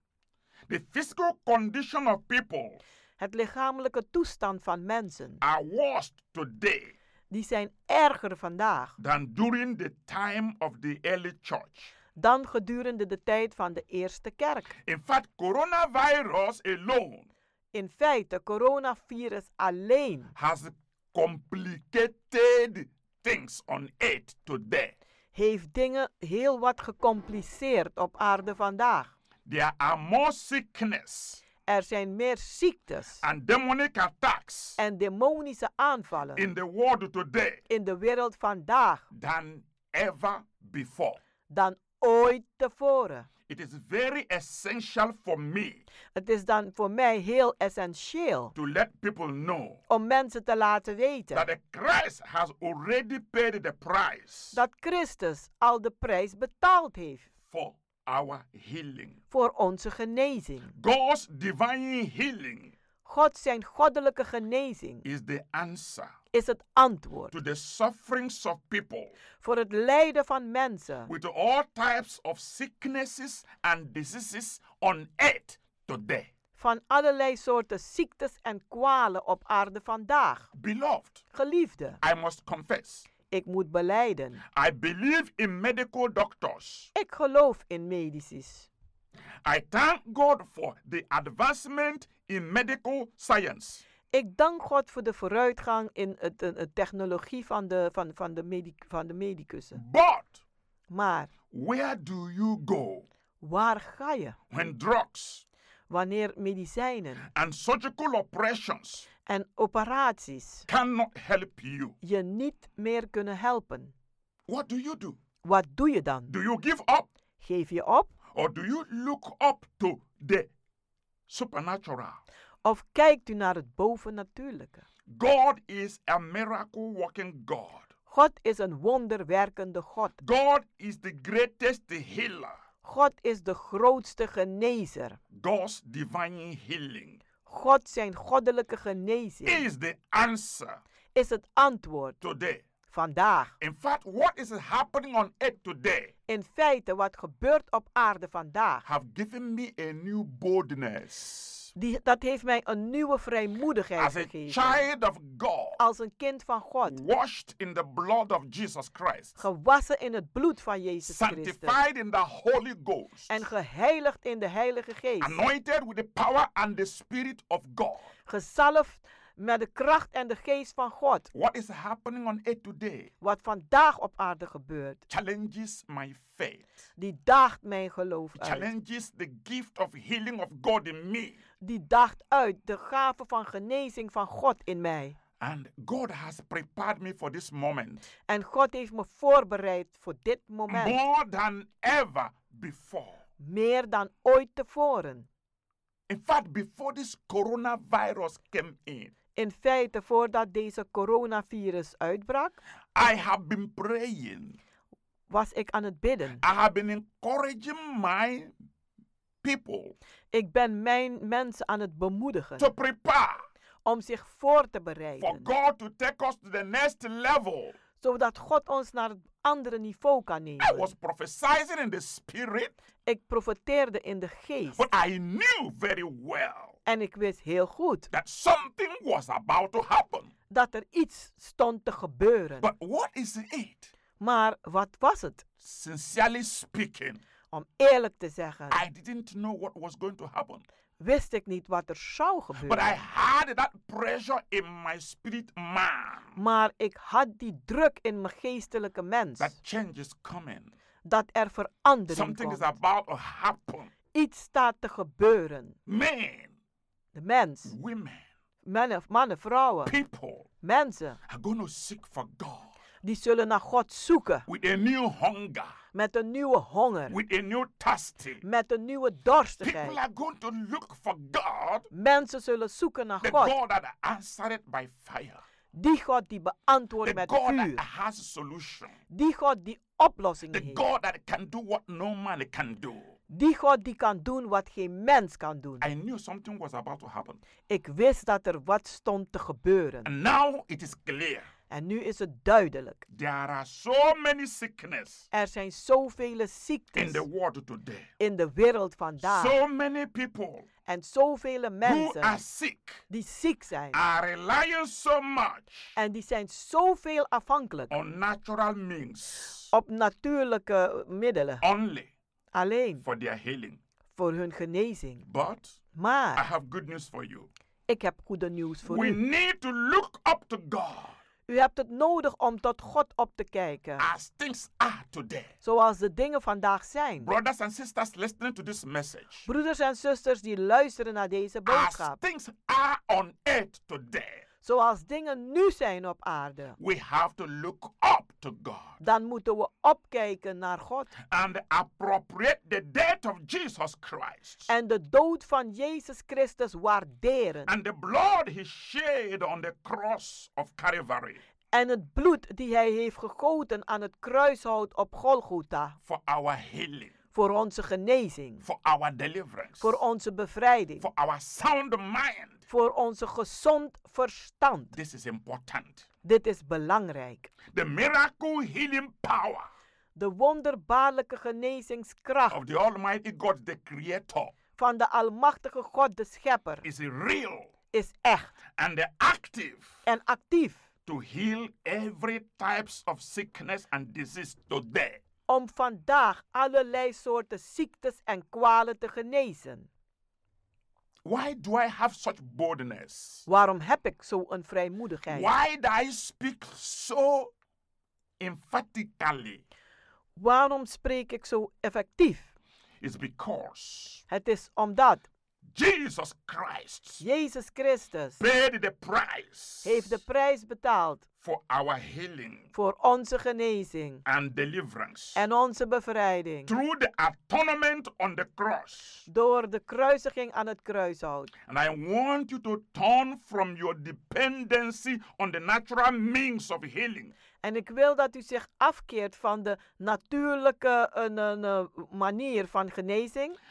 The physical condition of people Het lichamelijke toestand van mensen, are worse today die zijn erger vandaag than during the time of the early church. dan gedurende de tijd van de eerste kerk. In fact, coronavirus alone In feite, coronavirus alleen has complicated things on earth today. heeft dingen heel wat gecompliceerd op aarde vandaag. There are more sickness Er zijn meer ziektes and demonic attacks en demonische aanvallen in the world today in de wereld vandaag than ever before. dan ooit tevoren. It is very essential for me Het is dan voor mij heel essentieel to let people know om mensen te laten that weten the Christ has already paid the price dat Christus al de prijs betaald heeft for our healing. voor onze genezing. God's divine healing God zijn goddelijke genezing is the answer is het antwoord to the sufferings of people voor het lijden van mensen with all types of sicknesses and diseases on earth today. van allerlei soorten ziektes en kwalen op aarde vandaag. Beloved, Geliefde, I must confess, ik moet beleiden. I believe in medical doctors. Ik geloof in medici. I thank God for the advancement in medical science. Ik dank God voor de vooruitgang in het- de de technologie van de, van, van de, medi- van de medicussen. But Maar where do you go waar ga je when drugs wanneer medicijnen and surgical operations en operaties cannot help you? je niet meer kunnen helpen? What do you do? Wat doe je dan? Do you give up Geef je op or do you look up to the supernatural? of kijkt u naar het bovennatuurlijke? God is a miracle working God. God is een wonderwerkende God. God is the greatest healer. God is de grootste genezer. God's divine healing God zijn goddelijke genezing is the answer is het antwoord today. vandaag. In fact, what is happening on earth today In feite wat gebeurt op aarde vandaag, have given me a new boldness. die, dat heeft mij een nieuwe vrijmoedigheid As a gegeven. child of God, Als een kind van Oh, Mm. God, washed in the blood of Jesus Christ, gewassen in het bloed van Jezus Christus sanctified in the Holy Ghost, en geheiligd in de Heilige Geest, anointed with the power and the Spirit of God. gezalfd met de kracht en de geest van God. What is happening on earth today Wat vandaag op aarde gebeurt, challenges my faith, die daagt mijn geloof uit. challenges the gift of healing of God in me. die daagt uit de gave van genezing van God in mij. And God has prepared me for this moment En God heeft me voorbereid voor dit moment. more than ever before. Meer dan ooit tevoren. In fact, before this coronavirus came in, In feite, voordat deze coronavirus uitbrak, I have been praying. was ik aan het bidden. I have been encouraging my people Ik ben mijn mensen aan het to bemoedigen prepare om zich voor te for bereiden. God to take us to the next level. Zodat God ons naar het andere niveau kan I nemen. was prophesizing in the spirit, Ik profeteerde in de but geest. I knew very well En ik wist heel goed that something was about to happen. dat er iets stond te gebeuren. But what is it? Maar wat was het? Sincerely speaking, Om eerlijk te zeggen, I didn't know what was going to happen. wist ik niet wat er zou But I gebeuren. had that pressure in my spirit man Maar ik had die druk in mijn geestelijke that mens change is coming. dat er verandering Something is komt. about to happen. Iets staat te gebeuren. Men, De mens, women, mannen, mannen vrouwen, people mensen, are going to seek for God die zullen naar God zoeken with a new hunger, met een nieuwe honger, with a new thirsty. met een nieuwe People dorstigheid. are going to look for God, Mensen zullen zoeken naar the God, God that answered by fire, die God die the beantwoordt met God that vuur, has solution, die God die oplossing the heeft, God that can do what no man can do. die God die kan doen wat geen mens kan doen. I knew something was about to happen. Ik wist dat er wat stond te gebeuren. And now it is clear. En nu is het duidelijk. There are so many sickness Er zijn zoveel in ziektes the world today. in de wereld vandaag. So many people En zoveel who Ah. are mensen sick die ziek zijn. are relying so much En die zijn zoveel afhankelijk on natural means op natuurlijke middelen. only Alleen for their healing. voor hun genezing. But I Maar have good news for you. ik heb goede nieuws voor We u. need to look up to God U hebt het nodig om tot God op te kijken. as things are today. Zoals de dingen vandaag zijn. Brothers and sisters listening to this message, Broeders en zusters die luisteren naar deze as boodschap. things are on earth today, Zoals dingen nu zijn op aarde. we have to look up to God. dan moeten we opkijken naar God and appropriate the death of Jesus Christ en de dood van Jezus Christus waarderen. and the blood he shed on the cross of Calvary En het bloed die hij heeft gegoten aan het kruishout op Golgotha for our healing. Voor onze genezing. for our deliverance, Voor onze bevrijding. for our sound mind. Voor onze gezond verstand. This is important. Dit is belangrijk. The miracle healing power De wonderbaarlijke genezingskracht of the Almighty God, the Creator, van de Almachtige God, de Schepper, is real is echt and active en actief to heal every types of sickness and disease today. om vandaag allerlei soorten ziektes en kwalen te genezen. Why do I have such boldness? Waarom heb ik zo'n vrijmoedigheid? Why do I speak so emphatically? Waarom spreek ik zo effectief? It's because Het is omdat Jesus Christ Jezus Christus paid the price heeft de prijs betaald for our healing voor onze genezing and deliverance en onze bevrijding through the atonement on the cross. door de kruisiging aan het kruishout. And I want you to turn from your dependency on the natural means of healing En ik wil dat u zich afkeert van de natuurlijke een, een, eh, manier van genezing